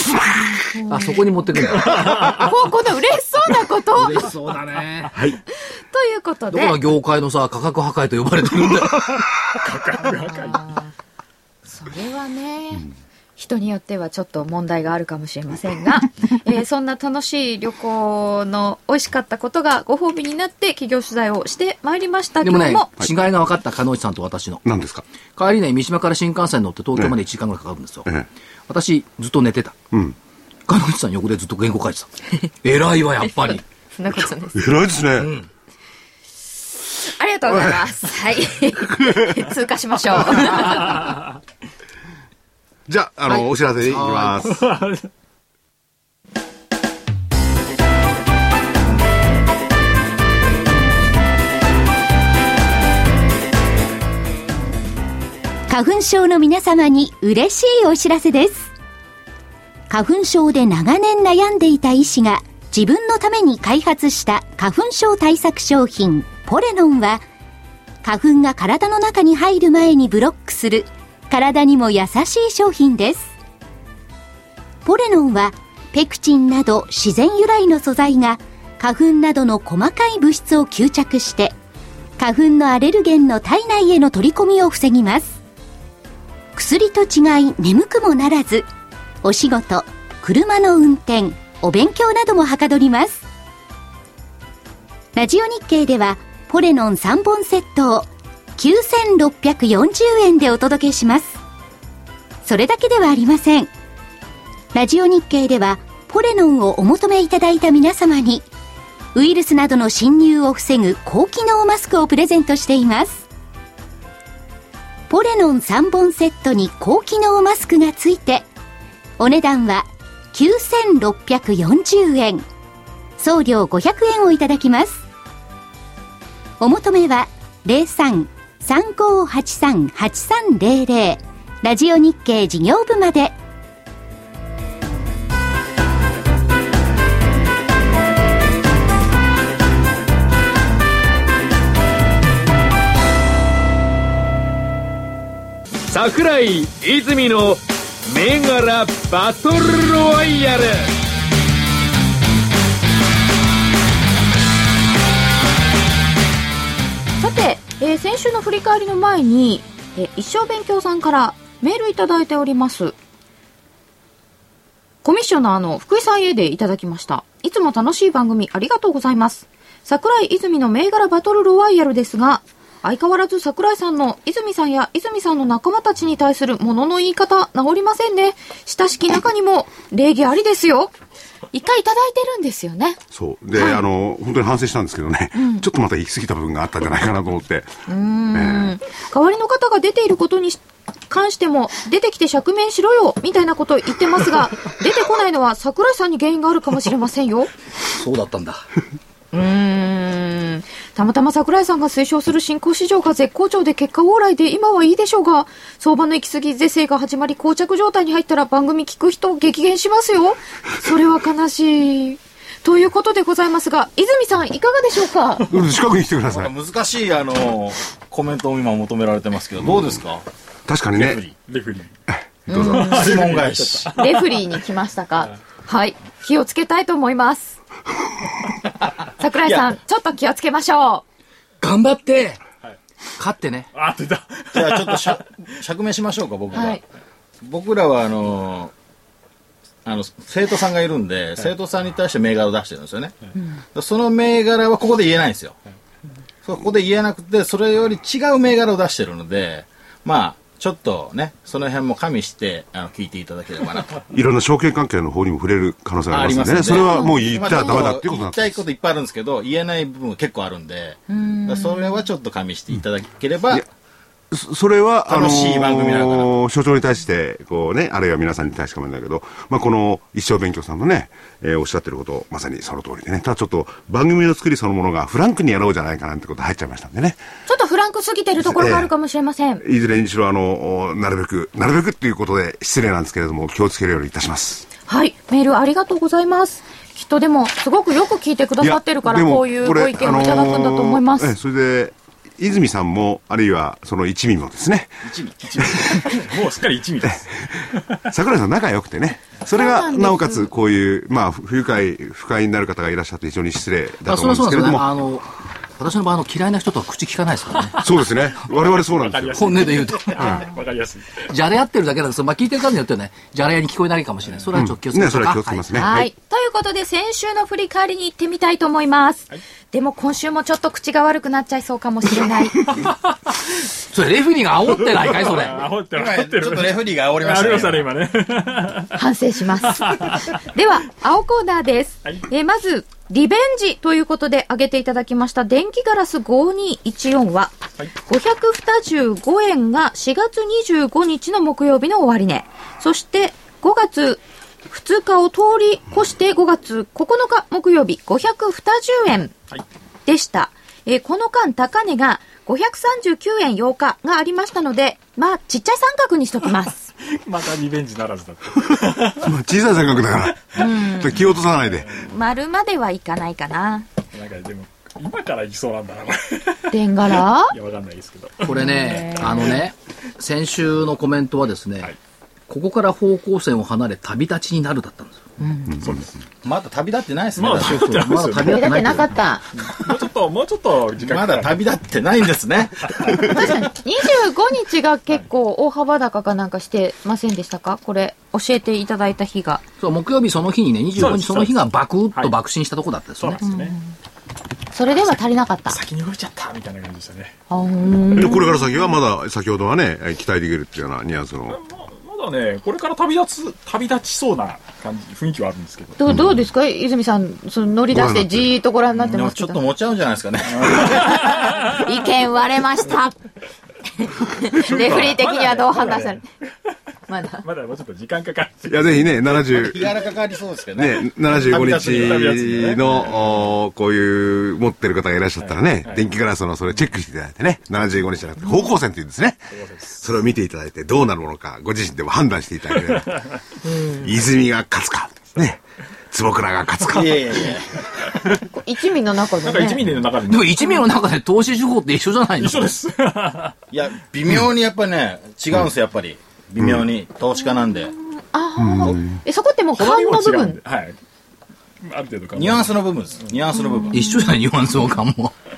あそこに持ってくるんだこう、この嬉しそうなこととい嬉しそうだねうこ とどでこ、が業界のさ価格破壊と呼ばれてるんだよそれはね、人によってはちょっと問題があるかもしれませ んが、えーそんな楽しい旅行の美味しかったことがご褒美になって企業取材をしてまいりましたけ でどもも、ね、違いが分かった鹿内さんと私の何ですか帰りね三島から新幹線乗って東京まで1時間ぐらいかかるんですよ、ええ私ずっと寝てた、うん。鹿内さん横でずっと原稿書い てた偉いわやっぱりそんなことです。偉いですね。ありがとうございます。 はい。通過しましょう。じゃあ、あの、はいお知らせに行きます。花粉症の皆様に嬉しいお知らせです。花粉症で長年悩んでいた医師が自分のために開発した花粉症対策商品ポレノンは花粉が体の中に入る前にブロックする体にも優しい商品です。ポレノンはペクチンなど自然由来の素材が花粉などの細かい物質を吸着して花粉のアレルゲンの体内への取り込みを防ぎます薬と違い眠くもならずお仕事車の運転お勉強などもはかどりますラジオ日経ではポレノン3本セットを9640円でお届けしますそれだけではありませんラジオ日経ではポレノンをお求めいただいた皆様にウイルスなどの侵入を防ぐ高機能マスクをプレゼントしていますポレノン3本セットに高機能マスクがついてお値段は9640円送料500円をいただきますお求めは03 3583-8300ラジオ日経事業部まで桜井泉の銘柄バトルロワイヤルさて、えー先週の振り返りの前に、えー一生勉強さんからメールいただいておりますコミッショナーの福井さんへでいただきましたいつも楽しい番組ありがとうございます桜井泉の銘柄バトルロワイヤルですが相変わらず桜井さんの泉さんや泉さんの仲間たちに対するものの言い方治りませんね親しき中にも礼儀ありですよ一回いただいてるんですよねそう。で、あの、本当に反省したんですけどね、ちょっとまた行き過ぎた部分があったんじゃないかなと思って。うん代わりの方が出ていることにし関しても、出てきて釈明しろよみたいなことを言ってます が、出てこないのは桜井さんに原因があるかもしれませんよ。そうだったんだ。うーん。たまたま桜井さんが推奨する新興市場が絶好調で結果往来で今はいいでしょうが、相場の行き過ぎ是正が始まり膠着状態に入ったら番組聞く人激減しますよ。それは悲しい。ということでございますが、泉さんいかがでしょうか近くに来てくださなんい。か難しい、あの、コメントを今求められてますけど、どうですか確かにレフリね、レフリー。どうぞ。質問返し。 レフリーに来ましたか。はい。気をつけたいと思い ます。桜井さん、ちょっと気をつけましょ頑張って、勝ってね。あ、出た。じゃあちょっとしゃ釈明しましょうか、僕う。が。はい。僕らは、あの、あの生徒さんがいるんで、生徒さんに対して銘柄を出してるんですよね、その銘柄はここで言えないんですよ、そうここで言えなくてそれより違う銘柄を出してるのでまあちょっとねその辺も加味してあの聞いていただければなといろんな証券関係の方にも触れる可能性がありますあね。りますそねれはもう 言ったらダメだっていうことなん言いですたいこといっぱいあるんですけど言えない部分が結構あるんでだからそれはちょっと加味していただければ、そそれは、あの楽しい番組だから所長に対して、こうね、あるいは皆さんに対してかもなんだけど、まあ、この一生勉強さんのね、えーおっしゃってること、まさにその通りでね、ただちょっと番組の作りそのものがフランクにやろうじゃないかなんてこと入っちゃいましたんでね、ちょっとフランクすぎてるところがあるかもしれません。いずれにしろ、あの、おなるべく、なるべくっていうことで失礼なんですけれども、気をつけるようにいたします。はい。メールありがとうございます。きっとでも、すごくよく聞いてくださってるから、やでもこういうれご意見をいただくんだと思いまあのーええす。それで、泉さんも、あるいはその一味もですね、 もうすっかり一味です。桜井さん仲良くてね。それそうなが、んですなおかつ、こういう、まあ、不愉快、不快になる方がいらっしゃって非常に失礼だとそれは思うんそうなですんでけすよれどね。も。あの、私の場合、あの、嫌いな人とは口聞かないですからね。そうですね。我々そうなんですよ。本音で言うと。わかりやすい。じゃれ合ってるだけなんですよ。まあ、聞いてる方によってはね、じゃれ合いに聞こえないかもしれない。それはちょっと気をつけね、ましそょうれかは気をつけますね。はい、。ということで、先週の振り返りに行ってみたいと思います。でも、今週もちょっと口が悪くなっちゃいそうかもしれない。それレフェリーが煽ってないかいそれ。あ、ほってる、今ほってる。ちょっとレフェリーが煽りましあたりねましたね、今ね。 反省します。 では、青コーナーです。はいえーまず、リベンジということで挙げていただきました電気ガラス5214は、はい525円が4月25日の木曜日の終値、そして5月2日を通り越して5月9日木曜日520円はいでした。えーこの間高値が539円8日がありましたので、まあ、ちっちゃい三角にしときます。またリベンジならずだった。まあ小さい三角だから。ちょっと気を落とさないで。丸まではいかないかな。なんかでも、今から行きそうなんだな、 これ。でんがらいや、わかんないですけど。これね、あのね、先週のコメントはですね、はいここから方向線を離れ旅立ちになるだったんですよ。そうです。まだ旅立ってないですね、まあ私そうですよねまだ旅立ってないけどた。もうちょっと、もうちょっと時間まかかだる旅立ってないんですね確かに、25日が結構大幅高かなんかしてませんでしたかこれ、教えていただいた日が。そう木曜日その日にね、25日その日がバクッはいと爆心したとこだったんですそうよなねん。ですね。それでは足りなかった。先に動いちゃったみたいな感じでしたね。あーで、これから先はまだ、先ほどはね、えー期待できるっていうようなニュアンスの。ままだね、これから旅立つ、旅立ちそうな感じ、雰囲気はあるんですけど。どうどうですか泉さん、その乗り出してじーっとご覧になってでまもすちけょっとど。持ち合うんじゃないですかね意見割れました。レフリー的にはどう判断したのまだ。まだもうちょっと時間かかるいや、ぜひね、70、日がらかかりそうです けどね。ね、75日の、おーこういう持ってる方がいらっしゃったらね、電気ガラスのそれチェックしていただいてね、75日じゃなくて方向線っていうんですね。それを見ていただいてどうなるものか、ご自身でも判断していただければ。泉が勝つか、ね、坪倉が勝つかい。やいやいや。一味の中でなんか一ね。ミリの中ででも一名の中で投資手法って一緒じゃないの一緒です。いや、微妙にやっぱね、違うんですよ、やっぱり。微妙に。投資家なんで。ああ、え、そこってもう勘の部違うん分で。。はい。ある程度考えニュアンスの部分です。ニュアンスの部分。ち一緒じゃないニュアンスも感も。